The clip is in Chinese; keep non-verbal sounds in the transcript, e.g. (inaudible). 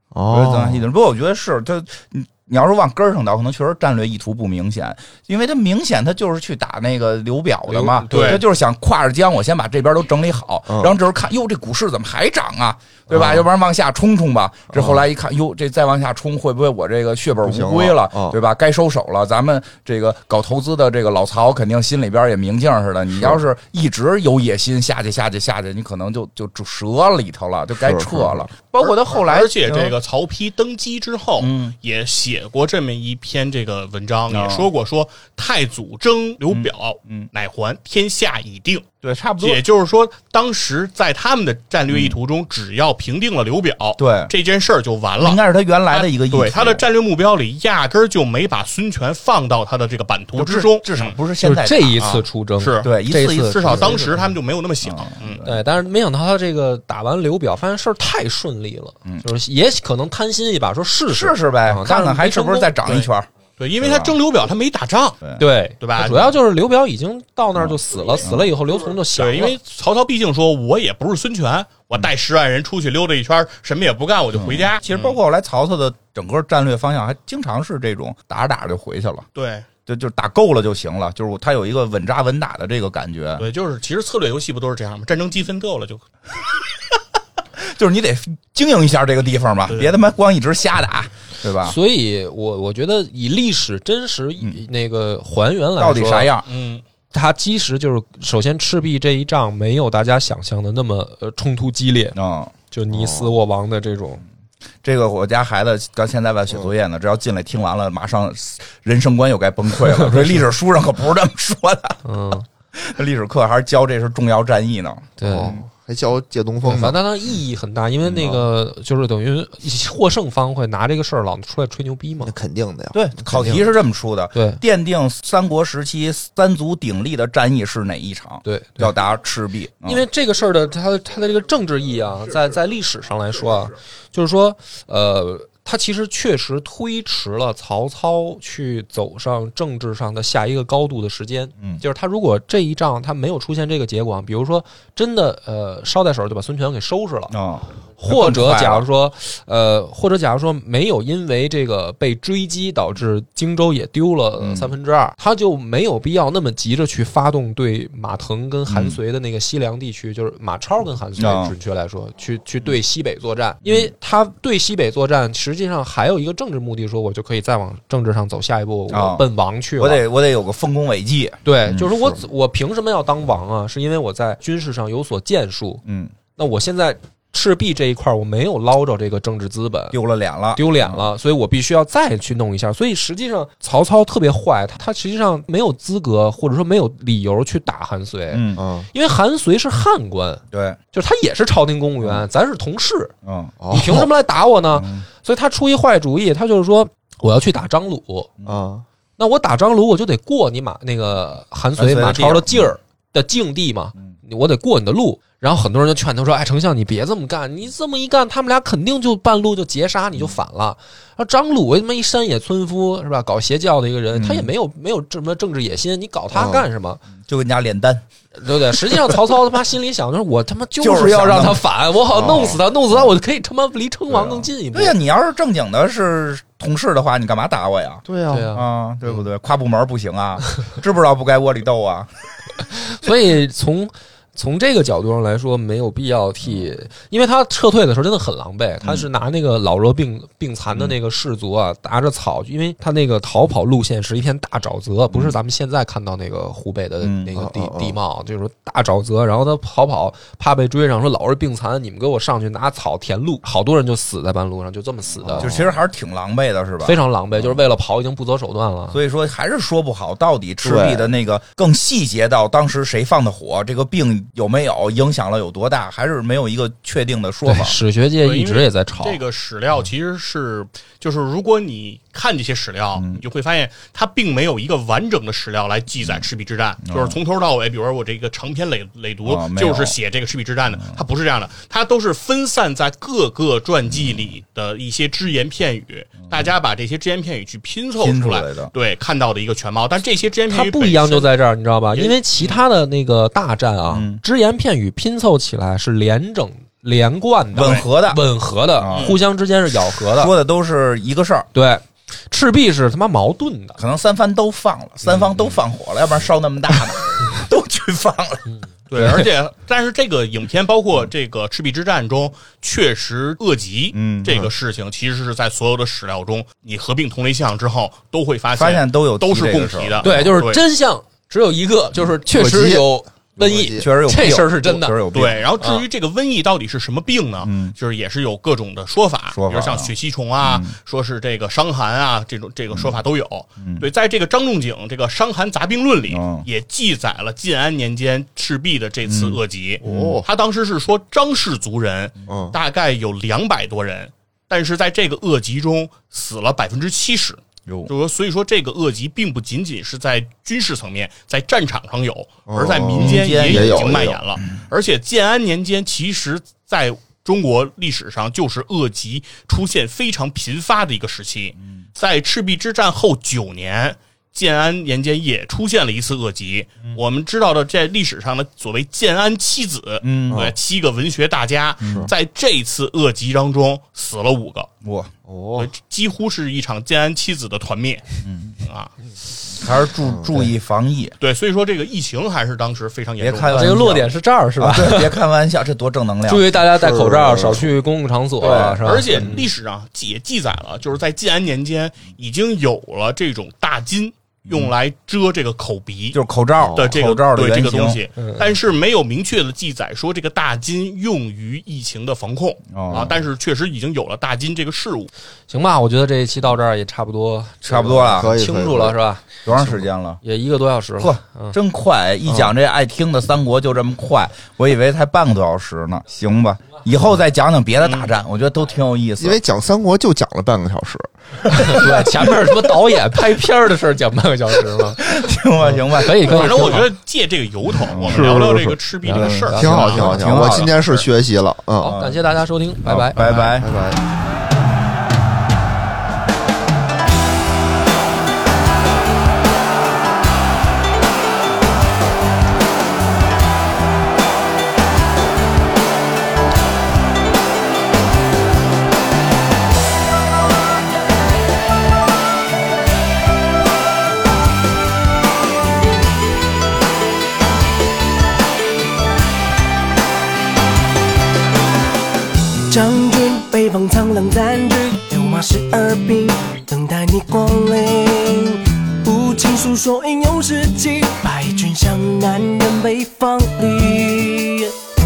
我觉得增加哦戏，剧。不过我觉得是他，你你要是往根儿上倒，可能确实战略意图不明显，因为他明显他就是去打那个刘表的嘛，刘对他就是想跨着江，我先把这边都整理好，嗯然后这时候看，哟，这股市怎么还涨啊？对吧？嗯要不然往下冲冲吧。这后来一看，哟，这再往下冲，会不会我这个血本不行无归了了嗯，对吧？该收手了。咱们这个搞投资的这个老曹，肯定心里边也明镜似的。你要是一直有野心，下去下去下去，你可能就就就折里头了，就该是撤了。包括他后来，而且这个曹丕登基之后，嗯也写过这么一篇这个文章，哦也说过说太祖征刘表，嗯乃还天下已定。对，差不多。也就是说，当时在他们的战略意图中，只要平定了刘表，对这件事儿就完应了。该是他原来的一个意图对他的战略目标里，压根儿就没把孙权放到他的这个版图就之中，至少嗯不是现就是在这一打啊次出征，是对一这次一次次至少当时他们就没有那么想嗯。嗯，对，但是没想到他这个打完刘表，发现事儿太顺利了，就是也可能贪心一把，说试嗯试试呗啊，看看但没还是成不是功再长一圈儿。对，因为他征刘表，他没打仗。对对吧他主要就是刘表已经到那儿就死嗯了，死了以后刘琮就降了，对，因为曹操毕竟说，我也不是孙权，我带十万人出去溜达一圈，什么也不干，我就回家。嗯其实包括后来曹操的整个战略方向，还经常是这种打着打着就回去了。嗯对就就打够了就行了，就是我他有一个稳扎稳打的这个感觉，对，就是其实策略游戏不都是这样吗？战争积分够了就就是你得经营一下这个地方吧，对别他妈光一直瞎打，对吧？所以我我觉得以历史真实以那个还原来说，到底啥？样？嗯，它其实就是首先赤壁这一仗没有大家想象的那么呃冲突激烈，嗯，就你死我亡的这种。这个我家孩子刚现在在写作业呢，只要进来听完了，马上人生观又该崩溃了。说历史书上可不是这么说的，嗯，历史课还是教这是重要战役呢。对。哦，还教借东对风反呢。正它意义很大，因为那个哦就是等于获胜方会拿这个事儿老出来吹牛逼嘛那。肯定的呀，对，考题是这么出的，对奠定三国时期三足鼎立的战役是哪一场？对，要答赤壁，嗯因为这个事儿的它它的这个政治意义啊，在在历史上来说啊，就是说呃，他其实确实推迟了曹操去走上政治上的下一个高度的时间。嗯就是他如果这一仗他没有出现这个结果，啊比如说真的呃捎带手就把孙权给收拾了，啊，或更者快了假如说呃，或者假如说没有因为这个被追击导致荆州也丢了嗯三分之二，他就没有必要那么急着去发动对马腾跟韩嗯遂的那个西凉地区，就是马超跟韩遂啊准确来说，去去对西北作战，因为他对西北作战实际上还有一个政治目的，说我就可以再往政治上走下一步，啊我奔王去了。我得我得有个丰功伟绩，对，嗯就是说我是我凭什么要当王啊？是因为我在军事上有所建树，嗯，那我现在赤壁这一块儿我没有捞着这个政治资本，丢了脸了，丢脸了，所以我必须要再去弄一下。所以实际上曹操特别坏，他他实际上没有资格或者说没有理由去打韩遂，嗯，嗯，因为韩遂是汉官，对，就是他也是朝廷公务员，咱是同事，嗯哦你凭什么来打我呢？嗯所以他出一坏主意，他就是说我要去打张鲁，啊？那我打张鲁我就得过你马那个韩韩遂遂的马地儿超的劲儿的境地嘛，嗯我得过你的路。然后很多人就劝他说：“哎，丞相，你别这么干，你这么一干，他们俩肯定就半路就截杀，嗯你就反了。”然后张鲁他妈一山野村夫是吧？搞邪教的一个人，他也嗯没有没有什么政治野心，你搞哦他干什么？就跟人家脸单，对不对？实际上，曹操他妈心里想的是：我他妈就就是是要想让弄哦他反，我好弄死他，弄死他，我可以他妈离称王更近一步。对呀，你要是正经的是同事的话，你干嘛打我呀？对啊对啊，啊，对不对？跨部门不行啊， (laughs) 知不知道不该窝里斗啊？ (laughs) 所以从从这个角度上来说，没有必要替，因为他撤退的时候真的很狼狈，他是拿那个老弱病病残的那个士卒啊，拿着草，因为他那个逃跑路线是一片大沼泽，不是咱们现在看到那个湖北的嗯那个哦地哦哦地貌，就是大沼泽。然后他逃跑，怕被追上，说老弱病残，你们给我上去拿草填路，好多人就死在半路上，就这么死的，就其实还是挺狼狈的，是吧嗯非？常狼狈，就是为了跑已经不择手段了。所以说还是说不好到底赤壁的那个更细节到当时谁放的火，这个病有没有影响了有多大，还是没有一个确定的说对，法。史学界对一因为直也在吵这个史料其实是，就是如果你看这些史料，嗯你就会发现它并没有一个完整的史料来记嗯载赤壁之战，就是从头到尾，比如说我这个长篇累累读啊，没有就是写这个赤壁之战的，嗯它不是这样的，它都是分散在各个传记嗯里的一些只言片语，大家把这些只言片语去拼凑拼出出来的对，看到的一个全貌。但这些只言它片语不一样本身就在这儿，你知道吧？也因为其他的那个大战啊，只言片语拼凑起来是连整、连贯的、吻合的嗯吻合的，啊互相之间是咬合的。说的都是一个事儿，对，赤壁是他妈矛盾的。可能三番都放嗯了，三方都放火了，要不然烧那么大 (laughs) 呢，都去放了。对，而且但是这个影片包括这个赤壁之战中，确实恶疾，嗯这个事情其实是在所有的史料中，你合并同类项之后，都会发现发现都有提都是这共个事儿提的，对，就是真相只有一个，就是确我实急有瘟我疫急，确实有病这事儿是真的确实有病。对，然后至于这个瘟疫到底是什么病呢？嗯就是也是有各种的说法，说法嗯比如像血吸虫啊，说是这个伤寒啊，这种这个说法都有。对，在这个张仲景这个《伤寒杂病论》里嗯，也记载了晋安年间赤壁的这次恶疾。哦他当时是说张氏族人嗯大概有两百多人，但是在这个恶疾中死了百分之七十。哟，就是说，所以说这个恶疾并不仅仅是在军事层面，在战场上有，而在民间民间也也已有经蔓延了。而且建安年间，其实在中国历史上就是恶疾出现非常频发的一个时期。在赤壁之战后九年，建安年间也出现了一次恶疾。我们知道的，在历史上的所谓建安七子，嗯对，七个文学大家，在这次恶疾当中死了五个。我哦，几乎是一场建安七子的团灭，嗯啊，还是嗯注注意防疫，对，所以说这个疫情还是当时非常严别重开的。玩这笑。个落点是这儿，是啊，吧？ (laughs) 对，别开玩笑，这多正能量。 (laughs) 注意大家戴口罩，是少去公共场所，啊是吧？而且嗯历史上也记载了，就是在建安年间已经有了这种大巾用来遮这个口鼻嗯就是口罩的这个口罩的对这原个型东西嗯，但是没有明确的记载说这个大巾用于疫情的防控哦啊，但是确实已经有了大巾这个事物。行吧，我觉得这一期到这儿也差不多，差不多了可以清楚了，可以是吧？多长时间了？也一个多小时了呵。，嗯真快！一讲这爱听的三国就这么快，我以为才半个多小时呢。行吧，以后再讲讲别的大战，我觉得都挺有意思因。为讲三国就讲了半个小时，对，前面什么导演拍片儿的事儿讲半个小时了， (laughs) 行吧，行吧，可以，可以。反正我挺觉好得借这个由头，嗯我们是聊聊是这是个赤壁这个事儿，挺好，行挺好，挺好。好我的今天是学习了，嗯，好，感谢大家收听，拜拜，拜拜。拜拜。将军，北方苍狼占据，六马十二兵，等待你光临。无情诉说英勇事迹，百军向南人北方里。